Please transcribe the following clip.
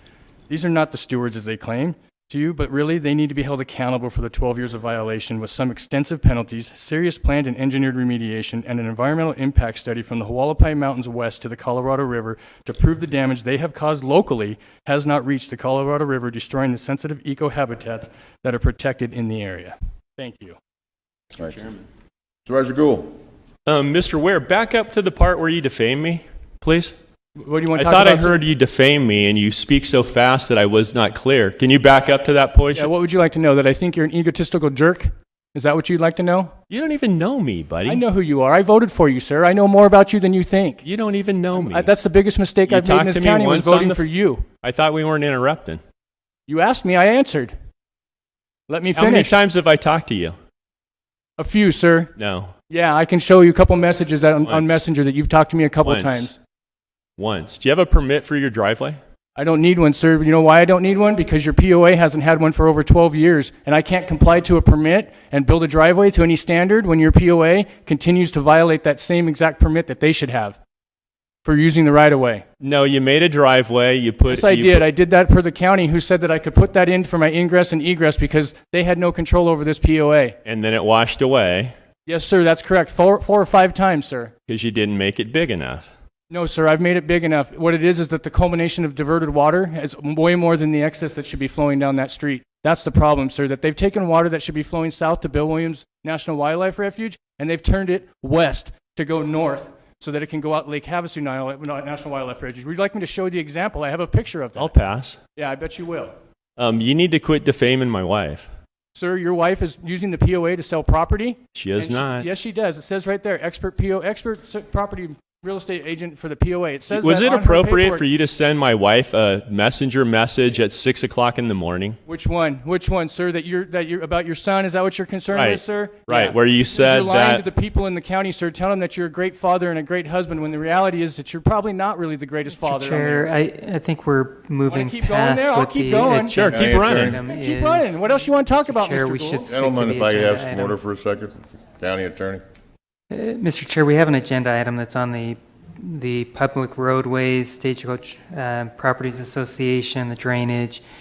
These are not the stewards as they claim to you, but really they need to be held accountable for the 12 years of violation with some extensive penalties, serious planned and engineered remediation, and an environmental impact study from the Hualapai Mountains west to the Colorado River to prove the damage they have caused locally has not reached the Colorado River, destroying the sensitive ecohabitats that are protected in the area. Thank you. Thank you. Supervisor Gould. Um, Mr. Ware, back up to the part where you defame me, please. What do you want to I talk about? thought I sir? heard you defame me and you speak so fast that I was not clear. Can you back up to that point? Yeah, what would you like to know? That I think you're an egotistical jerk? Is that what you'd like to know? You don't even know me, buddy. I know who you are. I voted for you, sir. I know more about you than you think. You don't even know me. I, that's the biggest mistake You I've made in talked this to me county was once on voting the for f- you. I thought we weren't interrupting. You asked me, I answered. Let me How many finish. times have I talked to you? a few, sir. No, Yeah, I can show you a couple messages that on, on Once. Messenger that you've talked to me a couple Once. times. once. Do you have a permit for your driveway? I don't need one, sir. You know why I don't need one? Because your POA hasn't had one for over 12 years, and I can't comply to a permit and build a driveway to any standard when your POA continues to violate that same exact permit that they should have for using the right of way. No, you made a driveway. You put. Yes, I you did. put- I did that for the county who said that I could put that in for my ingress and egress because they had no control over this POA. and then it washed away Yes, sir, that's correct. Four, four or five times, sir. because you didn't make it big enough. No, sir, I've made it big enough. What it is is that the culmination of diverted water is way more than the excess that should be flowing down that street. That's the problem, sir, that they've taken water that should be flowing south to Bill Williams National Wildlife Refuge and they've turned it west to go north so that it can go out Lake Havasu Nile- National Wildlife Refuge. Would you like me to show the example? I have a picture of that. I'll pass. Yeah, I bet you will. Um, you need to quit defaming my wife. Sir, your wife is using the POA to sell property? She is And she- not. Yes, she does. It says right there, expert PO, expert s- property real estate agent for the POA. It says Was that it on her appropriate paperwork. for you to send my wife a messenger message at six o'clock in the morning? Which one? Which one, sir? That you're that you're about your son? Is that what you're concerned Right. with, sir? Right, where you you're said lying to that- the people in the county, sir. Tell them that you're a great father and a great husband, when the reality is that you're probably not really the greatest Mr. father. on the Chair, I, I think we're moving keep going there? past I'll what keep the. going. Sure, agenda keep running. item Hey, uh, is. Keep running. What else you want to talk about, Chair, Mr. we Gould? should- Stick to Gentlemen, the if I could have agenda some item. order for a second, county attorney. Uh, Mr. Chair, we have an agenda item that's on the, the Public Roadways, Stagecoach uh, Properties Association, the drainage.